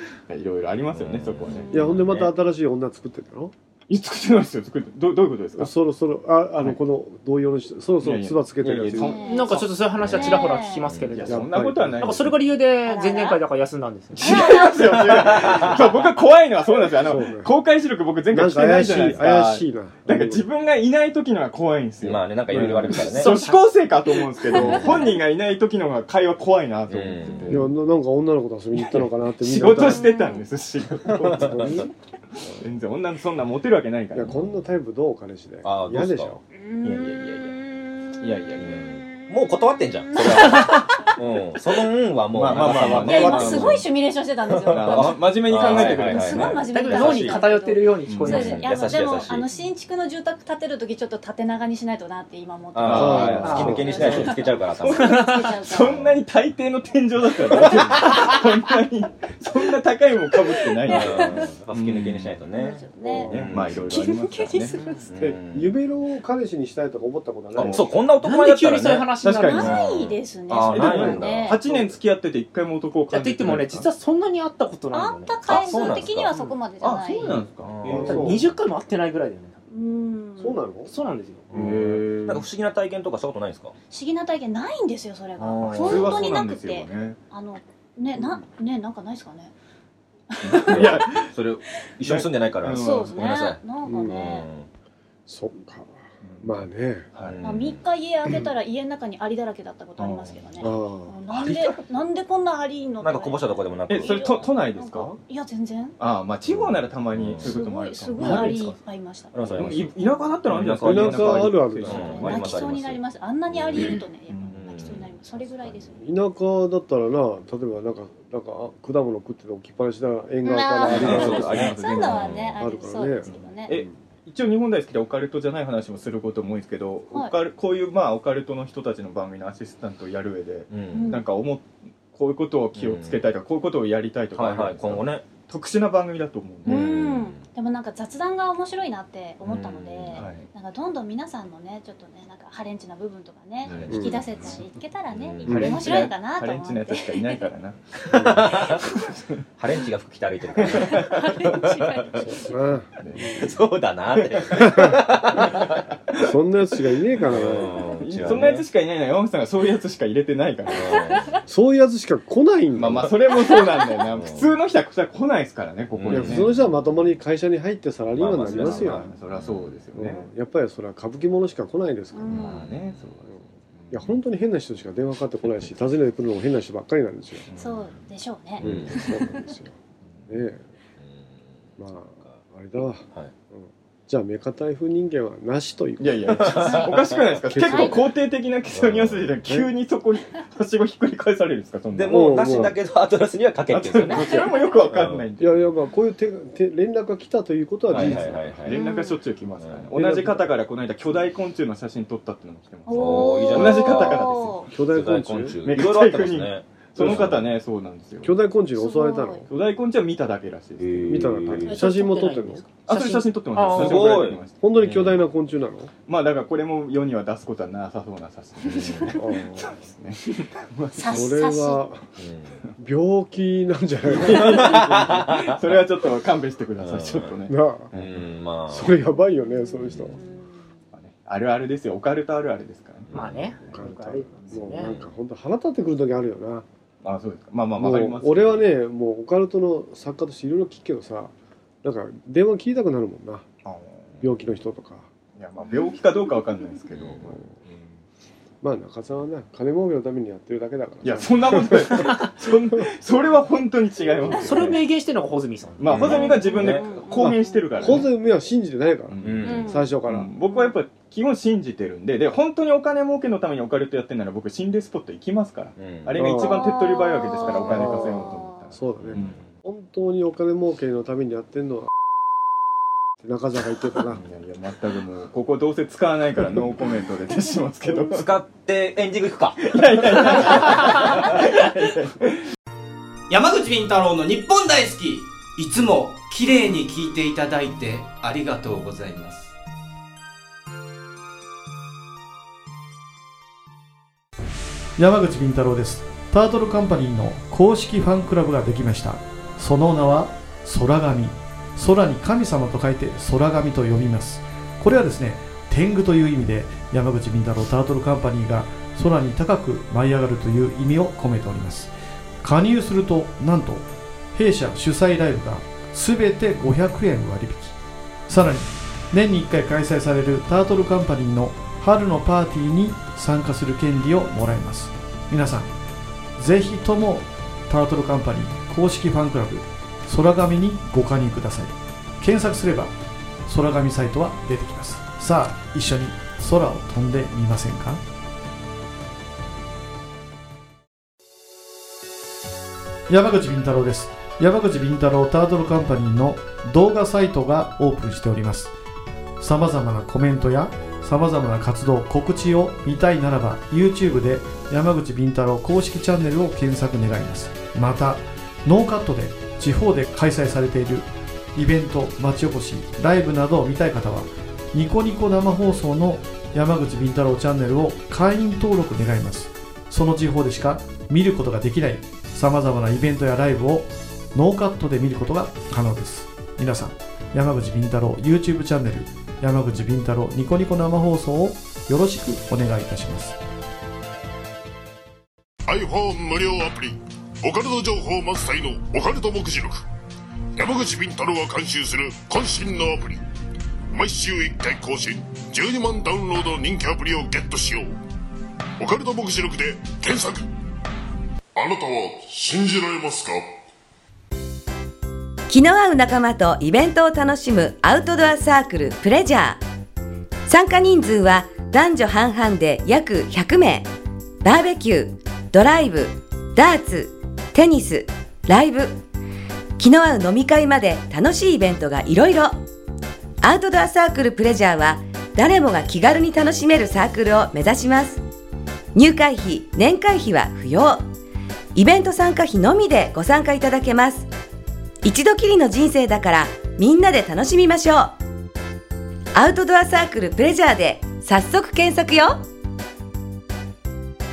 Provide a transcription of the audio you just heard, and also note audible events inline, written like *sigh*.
ないろいろありますよね、そこはねいやほんでまた新しい女作ってんだろいつ作ってますよ作ってどどういうことですかそろそろああのこの同様の人そろそいろやいやつばつけてるやついやいやなんかちょっとそういう話はちらほら聞きますけれいどやもそんなことはないなんかそれが理由で前々回だから休んだんですよ違いますよ違いますそう僕は怖いのはそうなんですよあそうのね公開収録僕前な回んしかてない怪しじゃないでいすか怪しいななんか自分がいない時のが怖いんですよ、まあね、なんかいろいろ言われるからね。そう女子高生かと思うんですけど本人がいない時のが会話怖いなと思ってて、いやななんか女の子と遊びに行ったのかなってみんな仕事してたんです仕 *laughs* 事い全然女のそんなモテるわけないからやこんなタイプどう彼氏であーどう嫌すかでしょいやいやいやいやいやいやいやもう断ってんじゃん。それはうん。その運はもう、まあまあまあまあいまや、あま今あすごいシミュレーションしてたんですよ。ま真面目に考えてくれあーはいはいはるいすごい真面目だけに考えてど脳に偏ってるように聞こえそうまですすいね。やあの優しいでも優しいあの新築の住宅建てる時ちょっと縦長にしないとなって今思ってますああ、あー突き抜けにしないとつけちゃうから、頭。そんなに大抵の天井だったら大丈夫そんなにそんな高いもんかぶってないようん突き抜けにしないとね。ねねまあいろいろありますからねで夢のを彼氏にしたいとか思ったことはないあそう、こんな男なん前だでった急にそういうらね。話にな確かるんですにかないですね。あそーれはないんだね8年付き合ってて一回も男をいや感ってじ言っててもなね、い実はそんなに会ったことないあのんね。た回数的にはそこまでじゃあない。そうなんですかうんへーた20回も会ってないぐらいだよね。うん。そうなのそうなんですよ。うんなんか不思議な体験とかしたことないですか不思議な体験ないんですよそれがあ本ーそれは当そうにななんくですよてねあのねなねなんかないですかねいやそれ一緒に住んでないかうら。んそうですごめねんなさい。なんかねそっかまあねはいまあ3日家開けたら家の中にアリだらけだったことありますけどねあなんでなんでこんなアリいんのなんかこぼしたとこでもなく。えそれ都都内ですかいや全然ああまあ地方ならたまにそういうすこともごあいるかすもごいなアいでリすいかっぱいいましたありますあでりもますい田舎だったらあるんじゃないです田か舎あるあるうんありま泣すきそうになりますあんなにアリいるとねやっうぱん泣きそうになりますそれぐらいですよ田舎だったらな例えばなんかなんかあ果物食ってて置きっぱなしだ縁側からまあありがとそううそうありますそういうのはねああるるからねそうですけどねえ一応日本大好きでオカルトじゃない話もすることも多いですけど、はいオカルこういうまあオカルトの人たちの番組のアシスタントをやる上で、うん。なんか思っこういうことを気をつけたいとか、こういうことをやりたいとかはあいるんはでい、すか今後ね。特殊な番組だと思うんで、うんでもなんか雑談が面白いなって思ったのでうんはいなんかどんどん皆さんのねちょっとねなんかハレンチな部分とかね、うん引き出せたりいけたらね、うんいっぱい面白いのかなハとレン思チのっやてつしかいないからなハレンチが服着て歩い *laughs* てるからね。なそうだなって。そんなやつしかいねえからなそんなやつしかいないのは山口さんがそういうやつしか入れてないからか。そういうやつしか来ないんだまあまあそれもそうなんだよな普通の人は来ないですからねここいにやね普通の人はまともに会社に入ってサラリーマンになりまあますよ、まあそりゃそうですよね、うんやっぱりそれは歌舞伎者しか来ないですから、うんいまあねそうや本当に変な人しか電話かかってこないし訪ねてくるのも変な人ばっかりなんですよ、そうでしょうね、うん、そうなんですよねえまああれだわはい。じゃあメカ台風人間はなしといういやいや、おかしくないですか結結構構肯定的な結論に合わせてたら急にそこに、はしごひっくり返されるんですかそんな。でも、なしだけど、アトラスにはかけって言うんですよね。それもよくわかんないんいで。やいやまあこういう手手連絡が来たということはは事い実はだ、いはいはい。連絡がしょっちゅう来ますからね。同じ方からこの間巨大昆虫の写真撮ったっていうのも来てます。おーいいじゃないー同じ方からですよ巨大昆虫いろいろあったんですね。その方ね、そうなんですよ。巨大昆虫に襲われたすごいの巨大昆虫は見ただけらしいです。見たらえー写真も撮ってるのあ、それ写真撮ってます。あー写真送られてきました本当に巨大な昆虫なの、まあだからこれも世には出すことはなさそうな写真ですね。あさあっそれさっしはう病気なんじゃないかそれはちょっと勘弁してくださうい。んちょっとね。なあんうん、まあ。それやばいよねそういう人あるあるですよ。オカルトあるあるですからね。まあね。カルトあるんですよもうねなんか本当腹立ってくる時あるよな、あ、そうですか。まあまあもわかりまうす。俺は。ねもうオカルトの作家としていろいろ聞くけどさなんか電話切りたくなるもんな病気の人とかいやまあ病気かどうかわかんないですけど、まあ中澤はな金儲けのためにやってるだけだからいやそんなことな *laughs* いそんそれは本当に違いますよそれを明言してるのが穂積さん。まあ穂積が自分でうん公言してるから、ね小泉は信じてないから、うんうん。最初かうら、ん僕はやっぱ基本信じてるんでで本当にお金儲けのためにオカルトやってんなら僕心霊スポット行きますからうんあれが一番手っ取り早いわけですからあーお金稼ごうと思ったそうだね、ら、うん本当にお金儲けのためにやってんのはって中澤が言ってたないやいや全くもうここどうせ使わないからノーコメントで出しますけど使ってエンディングいくか。山口敏太郎の日本大好きいつも綺麗に聞いていただいてありがとうございます山口敏太郎ですタートルカンパニーの公式ファンクラブができましたその名は空神空に神様と書いて空神と呼びますこれはですね天狗という意味で山口敏太郎タートルカンパニーが空に高く舞い上がるという意味を込めております加入するとなんと弊社主催ライブが全て500円割引さらに年に1回開催されるタートルカンパニーの春のパーティーに参加する権利をもらえます皆さんぜひともタートルカンパニー公式ファンクラブ空紙にご加入ください検索すれば空紙サイトは出てきますさあ一緒に空を飛んでみませんか山口敏太郎です山口敏太郎タートルカンパニーの動画サイトがオープンしておりますさまざまなコメントやさまざまな活動告知を見たいならば YouTube で山口敏太郎公式チャンネルを検索願いますまたノーカットで地方で開催されているイベント町おこしライブなどを見たい方はニコニコ生放送の山口敏太郎チャンネルを会員登録願いますその地方でしか見ることができないさまざまなイベントやライブをノーカットで見ることが可能です皆さん山口敏太郎 YouTube チャンネル山口敏太郎ニコニコ生放送をよろしくお願いいたします iPhone 無料アプリオカルト情報満載のオカルト目次録山口敏太郎が監修する渾身のアプリ毎週1回更新12万ダウンロード人気アプリをゲットしようオカルト目次録で検索あなたは信じられますか気の合う仲間とイベントを楽しむアウトドアサークルプレジャー参加人数は男女半々で約100名バーベキュードライブダーツテニスライブ気の合う飲み会まで楽しいイベントがいろいろアウトドアサークルプレジャーは誰もが気軽に楽しめるサークルを目指します入会費年会費は不要イベント参加費のみでご参加いただけます一度きりの人生だからみんなで楽しみましょうアウトドアサークルプレジャーで早速検索よ